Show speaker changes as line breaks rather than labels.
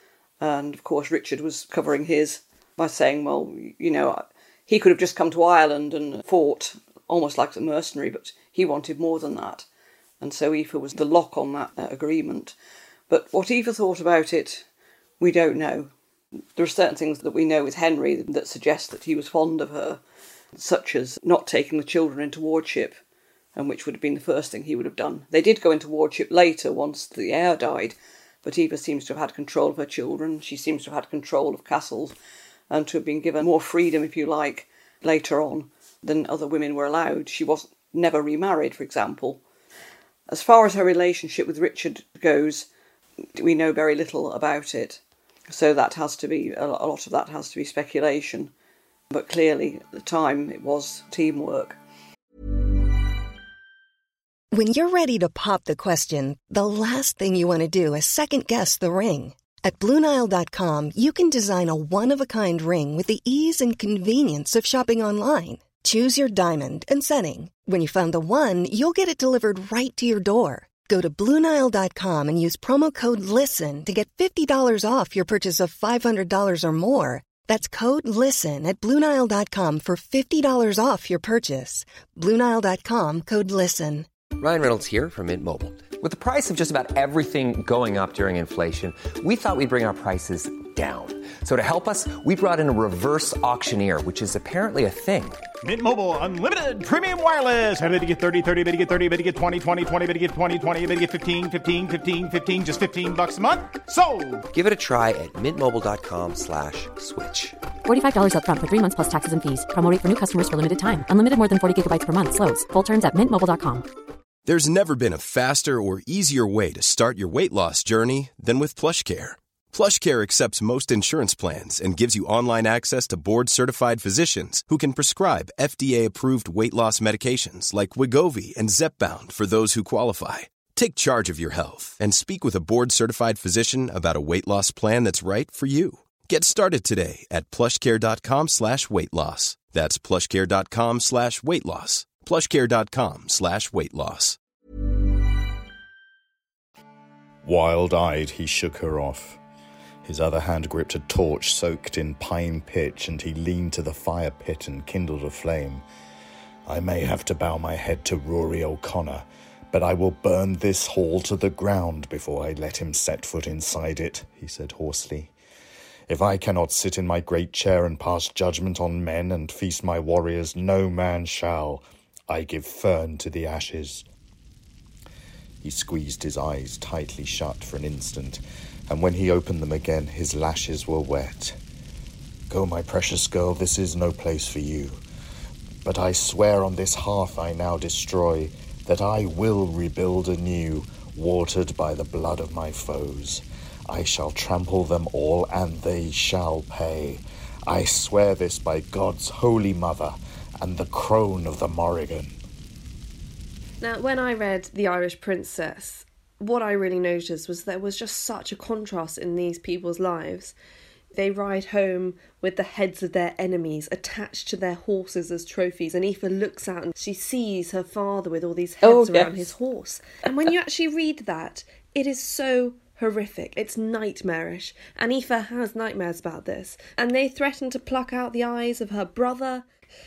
And of course, Richard was covering his by saying, Well, you know, he could have just come to Ireland and fought almost like a mercenary, but he wanted more than that. And so Aoife was the lock on that uh, agreement. But what Aoife thought about it, we don't know. There are certain things that we know with Henry that suggest that he was fond of her, such as not taking the children into wardship, and which would have been the first thing he would have done. They did go into wardship later once the heir died, but Aoife seems to have had control of her children. She seems to have had control of castles and to have been given more freedom, if you like, later on than other women were allowed. She was never remarried, for example. As far as her relationship with Richard goes, we know very little about it. So that has to be a lot of that has to be speculation. But clearly, at the time, it was teamwork.
When you're ready to pop the question, the last thing you want to do is second guess the ring. At Bluenile.com, you can design a one of a kind ring with the ease and convenience of shopping online. Choose your diamond and setting. When you find the one, you'll get it delivered right to your door. Go to Bluenile.com and use promo code LISTEN to get $50 off your purchase of $500 or more. That's code LISTEN at Bluenile.com for $50 off your purchase. Bluenile.com code LISTEN.
Ryan Reynolds here from Mint Mobile. With the price of just about everything going up during inflation, we thought we'd bring our prices down. So to help us, we brought in a reverse auctioneer, which is apparently a thing.
Mint Mobile unlimited premium wireless. Ready to get 30, 30, bit to get 30, bit to get 20, 20, 20, bit to get 20, 20, bit to get 15, 15, 15, 15 just 15 bucks a month. So,
Give it a try at mintmobile.com/switch. slash
$45 up front for 3 months plus taxes and fees. Promo rate for new customers for limited time. Unlimited more than 40 gigabytes per month slows. Full terms at mintmobile.com.
There's never been a faster or easier way to start your weight loss journey than with PlushCare. PlushCare accepts most insurance plans and gives you online access to board-certified physicians who can prescribe FDA-approved weight loss medications like Wegovy and Zepbound for those who qualify. Take charge of your health and speak with a board-certified physician about a weight loss plan that's right for you. Get started today at plushcare.com slash weight loss. That's plushcare.com slash weight loss. plushcare.com slash weight loss.
Wild-eyed, he shook her off. His other hand gripped a torch soaked in pine pitch, and he leaned to the fire pit and kindled a flame. I may have to bow my head to Rory O'Connor, but I will burn this hall to the ground before I let him set foot inside it, he said hoarsely. If I cannot sit in my great chair and pass judgment on men and feast my warriors, no man shall. I give fern to the ashes. He squeezed his eyes tightly shut for an instant, and when he opened them again, his lashes were wet. Go, my precious girl, this is no place for you. But I swear on this hearth I now destroy that I will rebuild anew, watered by the blood of my foes. I shall trample them all, and they shall pay. I swear this by God's holy mother and the crone of the Morrigan.
Now, when I read The Irish Princess, what I really noticed was there was just such a contrast in these people's lives. They ride home with the heads of their enemies attached to their horses as trophies, and Aoife looks out and she sees her father with all these heads
Oh,
around
yes.
his horse. And when you actually read that, it is so horrific. It's nightmarish. And Aoife has nightmares about this. And they threaten to pluck out the eyes of her brother.